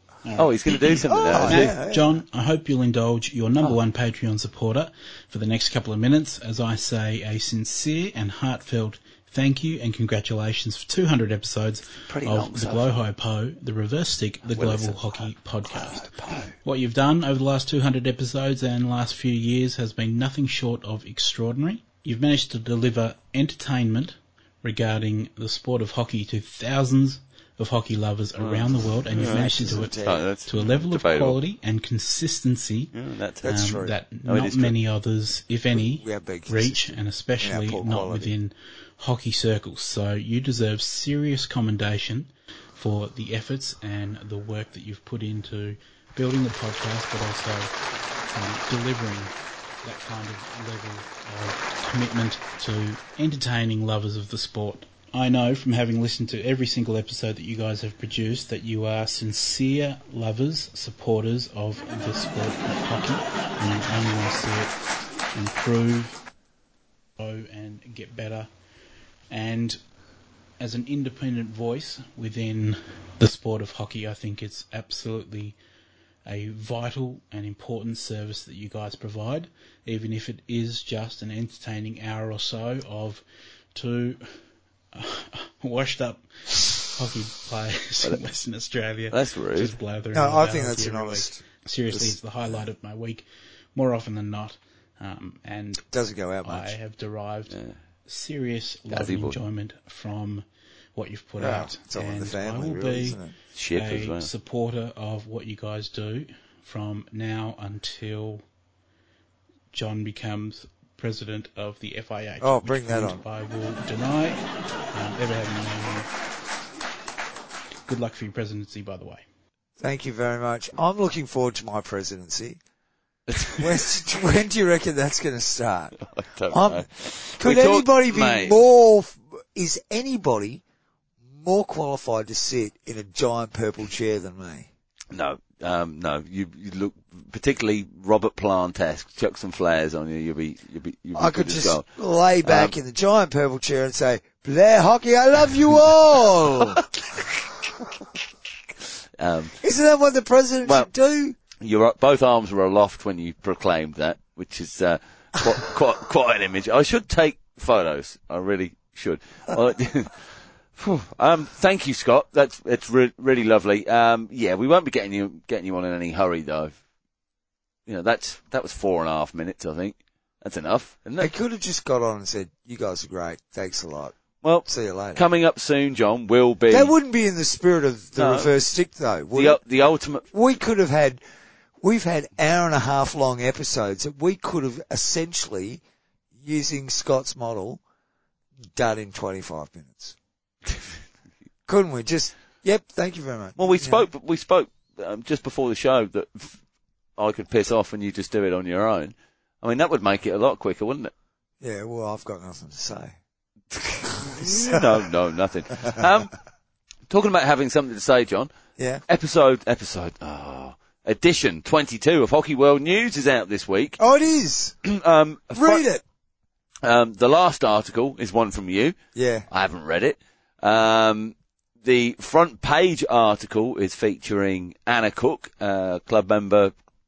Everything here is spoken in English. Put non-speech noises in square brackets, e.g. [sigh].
Oh, he's going to do something now. Oh, is he? yeah. John, I hope you'll indulge your Oh. number one Patreon supporter for the next couple of minutes as I say a sincere and heartfelt thank you and congratulations for 200 episodes Pretty long of the stuff. Glow High Po, the Reverse Stick, the Global Hockey Podcast. Po. What you've done over the last 200 episodes and last few years has been nothing short of extraordinary. You've managed to deliver entertainment regarding the sport of hockey to thousands of hockey lovers around the world, and you've managed to do it Oh, that's to a level of debatable. quality and consistency Yeah, that's That's um, true. that No, it not is true. many others, if any, We have been reach, consistent and especially poor not quality. within hockey circles. So you deserve serious commendation for the efforts and the work that you've put into building the podcast, but also um, delivering that kind of level of commitment to entertaining lovers of the sport. I know from having listened to every single episode that you guys have produced that you are sincere lovers, supporters of the sport of hockey, and you only want to see it improve, grow, and get better. And as an independent voice within the sport of hockey, I think it's absolutely a vital and important service that you guys provide, even if it is just an entertaining hour or so of two [laughs] washed up hockey players in Western Australia. That's rude. Just blow their No, I minds think out that's an every honest. week. Seriously, it's the highlight of my week, more often than not. Um, and Doesn't go out I much. have derived Yeah. serious love Gazzy and boy. enjoyment from what you've put Yeah, out. Ah, it's all in the And I family, will really, be isn't it? Ship a as well. [laughs] supporter of what you guys do from now until John becomes president of the FIH. Oh, which bring that point I will deny um, ever having known you. Good luck for your presidency, by the way. Thank you very much. I'm looking forward to my presidency. When, [laughs] when do you reckon that's going to start? I don't I'm- know. Could We talked- anybody be mate. more? f- Is anybody more qualified to sit in a giant purple chair than me? No, um, no. You, you look particularly Robert Plant-esque. Chuck some flares on you. You'll be, you'll be, you'll be I could good as just gold. lay back Um, in the giant purple chair and say, "Blair Hockey, I love you all." Um, Isn't that what the president Well- should do? your both arms were aloft when you proclaimed that, which is uh, quite, quite quite an image. I should take photos. I really should. I- [laughs] Phew. um, thank you, Scott. That's it's re- really lovely. Um, yeah, we won't be getting you getting you on in any hurry though. you know, that's, that was four and a half minutes, I think. That's enough, isn't They it? could have just got on and said, you guys are great. Thanks a lot. Well, See you later. coming up soon, John, will be That wouldn't be in the spirit of the No. reverse stick though, would the, it? ul- the ultimate, we could have had, we've had hour and a half long episodes that we could have essentially, using Scott's model, done in 25 [laughs] minutes. Couldn't we? Just, yep, thank you very much. well, we Yeah. spoke, we spoke um, just before the show that I could piss off and you just do it on your own. I mean, that would make it a lot quicker, [laughs] wouldn't it? Yeah, well, I've got nothing to [laughs] say. [laughs] no, no, nothing. Um, talking about having something to say, John, Yeah. episode, episode, oh, edition 22 of Hockey World News is out this week. [clears throat] Oh, it is! um, a fr- Read it! Um, the last article is one from you. Yeah. I haven't read it. Um, the front page article is featuring Anna Cook, uh, club member,